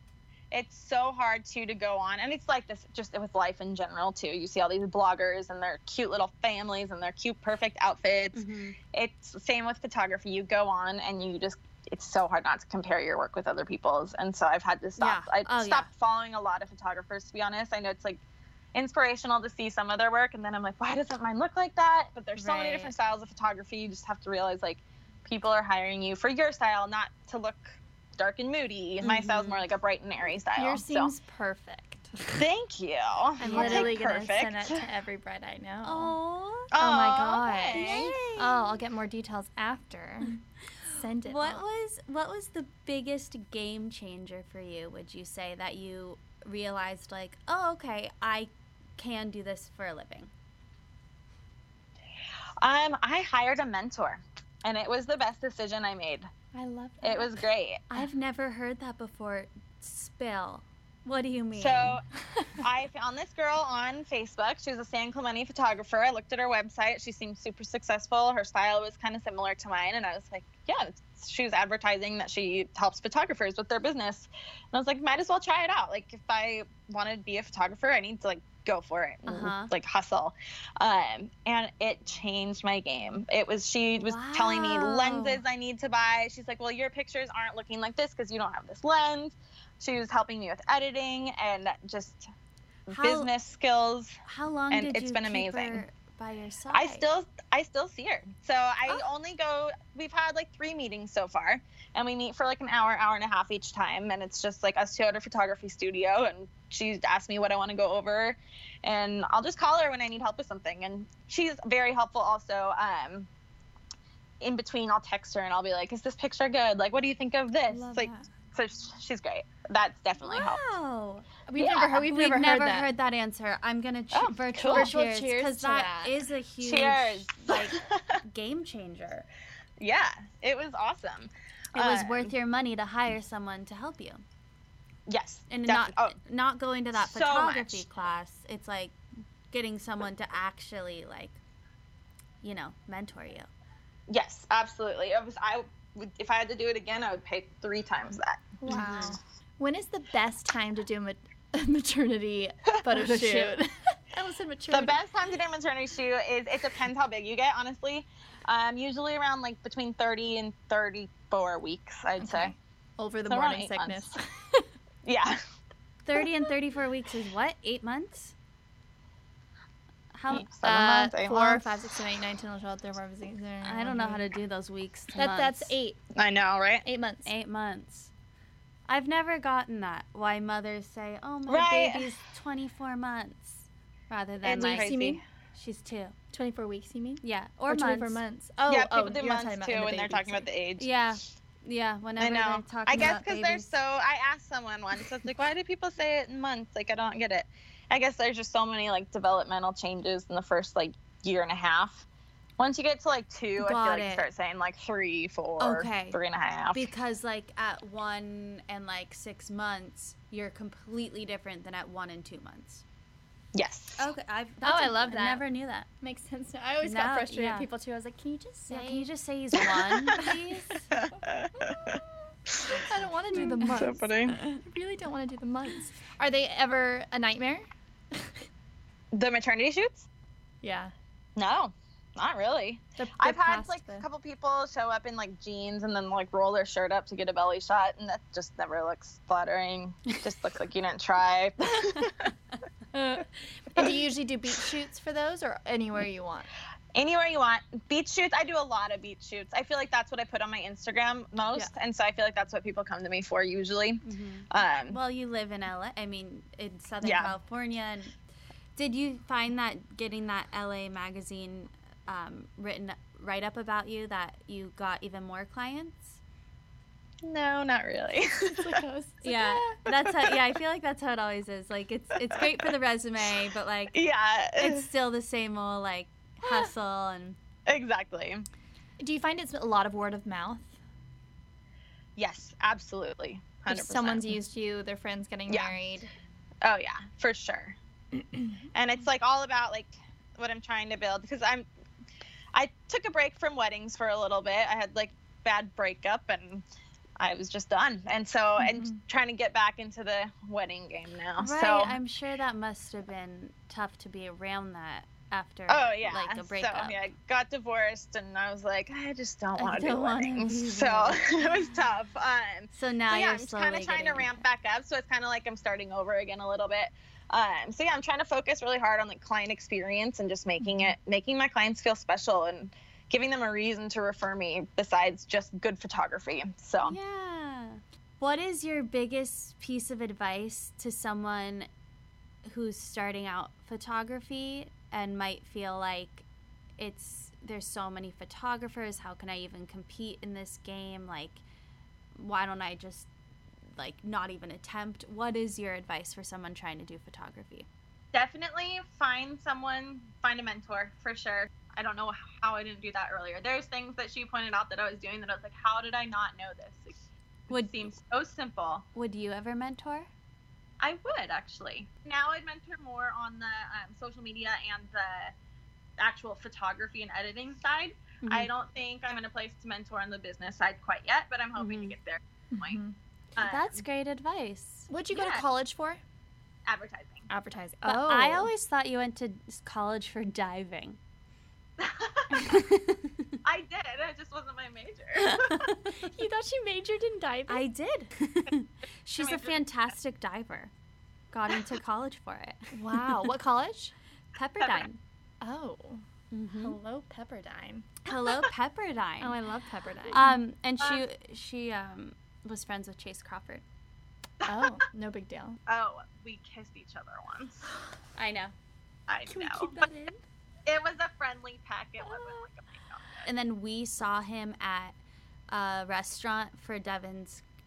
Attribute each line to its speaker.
Speaker 1: it's so hard too to go on and it's like this just with life in general too you see all these bloggers and their cute little families and their cute perfect outfits
Speaker 2: Mm-hmm.
Speaker 1: it's the same with photography you go on and you just it's so hard not to compare your work with other people's and so i've had to stop
Speaker 2: Yeah.
Speaker 1: i
Speaker 2: Oh, yeah.
Speaker 1: stopped following a lot of photographers to be honest i know it's like inspirational to see some of their work and then i'm like why doesn't mine look like that but there's so many
Speaker 2: Right.
Speaker 1: different styles of photography you just have to realize like people are hiring you for your style not to look dark and moody my
Speaker 3: Mm-hmm.
Speaker 1: style's more like a bright and airy style
Speaker 3: Yours
Speaker 1: so-
Speaker 3: seems perfect.
Speaker 1: Thank you.
Speaker 3: I'm
Speaker 1: I'll take
Speaker 3: literally going to
Speaker 1: perfect.
Speaker 3: send that to every bride I know.
Speaker 2: Oh,
Speaker 3: Oh my
Speaker 1: Aw,
Speaker 3: gosh.
Speaker 1: thanks.
Speaker 3: Oh, I'll get more details after. Send it.
Speaker 2: what
Speaker 3: all.
Speaker 2: was what was the biggest game changer for you? Would you say that you realized like, oh, okay, I can do this for a living?
Speaker 1: Um, I hired a mentor, and it was the best decision I made.
Speaker 3: I love that.
Speaker 1: It was great.
Speaker 2: I've never heard that before. Spill. What do you mean?
Speaker 1: So I found this girl on Facebook. She was a San Clemente photographer. I looked at her website. She seemed super successful. Her style was kind of similar to mine. And I was like, yeah, it's- she was advertising that she helps photographers with their business. And I was like, might as well try it out. Like, if I wanted to be a photographer, I need to like go for it and
Speaker 2: Uh-huh.
Speaker 1: like hustle. Um, and it changed my game. It was, she was telling me
Speaker 2: Wow.
Speaker 1: lenses I need to buy. She's like, well, your pictures aren't looking like this because you don't have this lens. She was helping me with editing and just
Speaker 2: How-
Speaker 1: business skills.
Speaker 2: how long
Speaker 1: and
Speaker 2: did
Speaker 1: it's
Speaker 2: you
Speaker 1: been
Speaker 2: keep
Speaker 1: amazing.
Speaker 2: her by your side? Oh.
Speaker 1: I still I still see her. So I only go we've had like three meetings so far and we meet for like an hour, hour and a half each time and it's just like us two at her photography studio and she asked me what I want to go over and I'll just call her when I need help with something and she's very helpful also um in between I'll text her and I'll be like is this picture good? Like what do you think of this?
Speaker 3: Love
Speaker 1: like
Speaker 3: that.
Speaker 1: so sh- she's great. That's definitely helped.
Speaker 2: Wow.
Speaker 3: We've
Speaker 1: Yeah.
Speaker 3: never heard. We've, never, heard that.
Speaker 2: answer. I'm gonna ch-
Speaker 1: Oh,
Speaker 2: virtual
Speaker 1: cool.
Speaker 3: Virtual
Speaker 2: cheers
Speaker 3: cheers
Speaker 2: because
Speaker 3: to that.
Speaker 2: that is a huge
Speaker 1: Cheers.
Speaker 2: like game changer.
Speaker 1: Yeah, it was awesome.
Speaker 2: It was
Speaker 1: Um,
Speaker 2: worth your money to hire someone to help you,
Speaker 1: Yes,
Speaker 2: and
Speaker 1: defi- oh,
Speaker 2: not not going to that
Speaker 1: so
Speaker 2: photography
Speaker 1: much.
Speaker 2: class. It's like getting someone to actually like, you know, mentor you.
Speaker 1: Yes, absolutely. I was I would if I had to do it again, I would pay three times that.
Speaker 3: Wow. When is the best time to do ma- maternity photo shoot? I almost said maturity.
Speaker 1: The best time to do a maternity shoot is it depends how big you get, honestly. Um, usually around like between thirty and thirty-four weeks, I'd say.
Speaker 3: over the
Speaker 1: So around
Speaker 3: morning
Speaker 1: eight months.
Speaker 3: sickness.
Speaker 1: Yeah,
Speaker 2: Thirty and thirty-four weeks is what? Eight months? How?
Speaker 1: Eight, seven
Speaker 3: Uh,
Speaker 1: months, eight
Speaker 3: four,
Speaker 1: months.
Speaker 3: five, six, seven, eight, nine, ten, eleven, twelve, thirteen, fourteen, fifteen, sixteen,
Speaker 2: I don't know how to do those weeks. to
Speaker 3: That, that's
Speaker 2: months.
Speaker 3: eight.
Speaker 1: I know, right?
Speaker 3: Eight months.
Speaker 2: Eight months. I've never gotten that. Why mothers say, "Oh, my
Speaker 1: Right.
Speaker 2: baby's 24 months," rather than
Speaker 3: Eight
Speaker 2: like
Speaker 3: weeks, you mean?
Speaker 2: she's two.
Speaker 3: Twenty-four weeks, you mean?
Speaker 2: Yeah,
Speaker 3: Or,
Speaker 2: or,
Speaker 3: twenty-four
Speaker 2: months.
Speaker 3: months? Oh,
Speaker 1: yeah,
Speaker 3: oh,
Speaker 1: people do
Speaker 3: you're not talking
Speaker 1: months
Speaker 3: about
Speaker 1: too
Speaker 3: the
Speaker 1: when
Speaker 3: baby,
Speaker 1: they're talking
Speaker 3: sorry.
Speaker 1: about the age.
Speaker 2: Yeah, yeah. Whenever
Speaker 1: I know.
Speaker 2: they're talking
Speaker 1: I guess
Speaker 2: because
Speaker 1: because they're so. I asked someone once. I was like, "Why do people say it in months? Like, I don't get it." I guess there's just so many like developmental changes in the first like year and a half. Once you get to like two, I
Speaker 2: Got
Speaker 1: feel like
Speaker 2: it.
Speaker 1: you start saying like three, four,
Speaker 2: Okay.
Speaker 1: three and a half.
Speaker 2: because like at one and like six months, you're completely different than at one and two months.
Speaker 1: yes.
Speaker 2: Okay, I've
Speaker 3: that's I a- love I that.
Speaker 2: Never knew that.
Speaker 3: Makes sense. now. I always got
Speaker 2: No,
Speaker 3: frustrated
Speaker 2: yeah.
Speaker 3: at people too. I was like, can you just say?
Speaker 2: Yeah, can you just say he's one, please?
Speaker 3: I don't want to do the months.
Speaker 1: so funny.
Speaker 3: I really don't want to do the months. Are they ever a nightmare?
Speaker 1: The maternity shoots?
Speaker 3: Yeah.
Speaker 1: No, not really.
Speaker 3: The, the
Speaker 1: I've had
Speaker 3: past,
Speaker 1: like a
Speaker 3: the-
Speaker 1: couple people show up in like jeans and then like roll their shirt up to get a belly shot, and that just never looks flattering. just looks like you didn't try.
Speaker 3: And do you usually do beach shoots for those or anywhere you want?
Speaker 1: Anywhere you want. Beach shoots. I do a lot of beach shoots. I feel like that's what I put on my Instagram most, and so I feel like that's what people come to me for usually. Um,
Speaker 3: Mm-hmm.
Speaker 2: Well, you live in LA. I mean, in Southern
Speaker 1: Yeah.
Speaker 2: California. And did you find that getting that LA magazine um, written write up about you that you got even more clients?
Speaker 1: no, not really.
Speaker 2: yeah, that's how. Yeah, I feel like that's how it always is. Like it's it's great for the resume, but like
Speaker 1: yeah,
Speaker 2: it's still the same old like hustle and
Speaker 1: exactly.
Speaker 3: Do you find it's a lot of word of mouth?
Speaker 1: Yes, absolutely.
Speaker 3: If
Speaker 1: 100%.
Speaker 3: someone's used you, their friend's getting
Speaker 1: Yeah.
Speaker 3: married.
Speaker 1: Oh yeah, for sure. and it's like all about like what I'm trying to build because I'm I took a break from weddings for a little bit. I had like bad breakup and I was just done. And so and trying to get back into the wedding game now.
Speaker 2: Mm-hmm. right.
Speaker 1: so
Speaker 2: I'm sure that must have been tough to be around that after.
Speaker 1: Oh yeah.
Speaker 2: like a breakup.
Speaker 1: So yeah, I got divorced and I was like, I just don't
Speaker 2: I
Speaker 1: want to do
Speaker 2: don't wanna do
Speaker 1: weddings. So it was tough. Um
Speaker 2: So now
Speaker 1: so yeah,
Speaker 2: you're
Speaker 1: I'm just kind of
Speaker 2: slowly
Speaker 1: trying to
Speaker 2: getting-
Speaker 1: ramp back up. So it's kind of like I'm starting over again a little bit. Um, so yeah, I'm trying to focus really hard on like client experience and just making it, making my clients feel special and giving them a reason to refer me besides just good photography. So
Speaker 2: Yeah. What is your biggest piece of advice to someone who's starting out photography and might feel like it's there's so many photographers, how can I even compete in this game? Like why don't I just like not even attempt? What is your advice for someone trying to do photography?
Speaker 1: definitely find someone, find a mentor for sure. I don't know how I didn't do that earlier. There's things that she pointed out that I was doing that I was like, how did I not know this? It
Speaker 2: Would
Speaker 1: seems so simple.
Speaker 2: would you ever mentor?
Speaker 1: I would actually. Now I'd mentor more on the um, social media and the actual photography and editing side. I don't think I'm in a place to mentor on the business side quite yet, but I'm hoping to get there. at some Point. Um,
Speaker 2: That's great advice.
Speaker 3: What'd you go to
Speaker 1: Yeah.
Speaker 3: college for?
Speaker 1: advertising.
Speaker 3: Advertising.
Speaker 2: But
Speaker 3: oh,
Speaker 2: I always thought you went to s- college for diving.
Speaker 1: I did. It just wasn't my major.
Speaker 3: you thought she majored in diving.
Speaker 2: I did. She's
Speaker 1: I
Speaker 2: a
Speaker 1: just-
Speaker 2: fantastic diver. Got into college for it.
Speaker 3: wow. What college?
Speaker 2: Pepperdine.
Speaker 3: Oh, hello Pepperdine.
Speaker 2: Hello, Pepperdine.
Speaker 3: Oh, I love Pepperdine.
Speaker 2: um, and she she um was friends with Chase Crawford.
Speaker 3: oh, no big deal.
Speaker 1: oh, we kissed each other once.
Speaker 2: I know.
Speaker 1: I know. It was a friendly pack. It wasn't like a breakup.
Speaker 2: And then we saw him at a restaurant for Devin's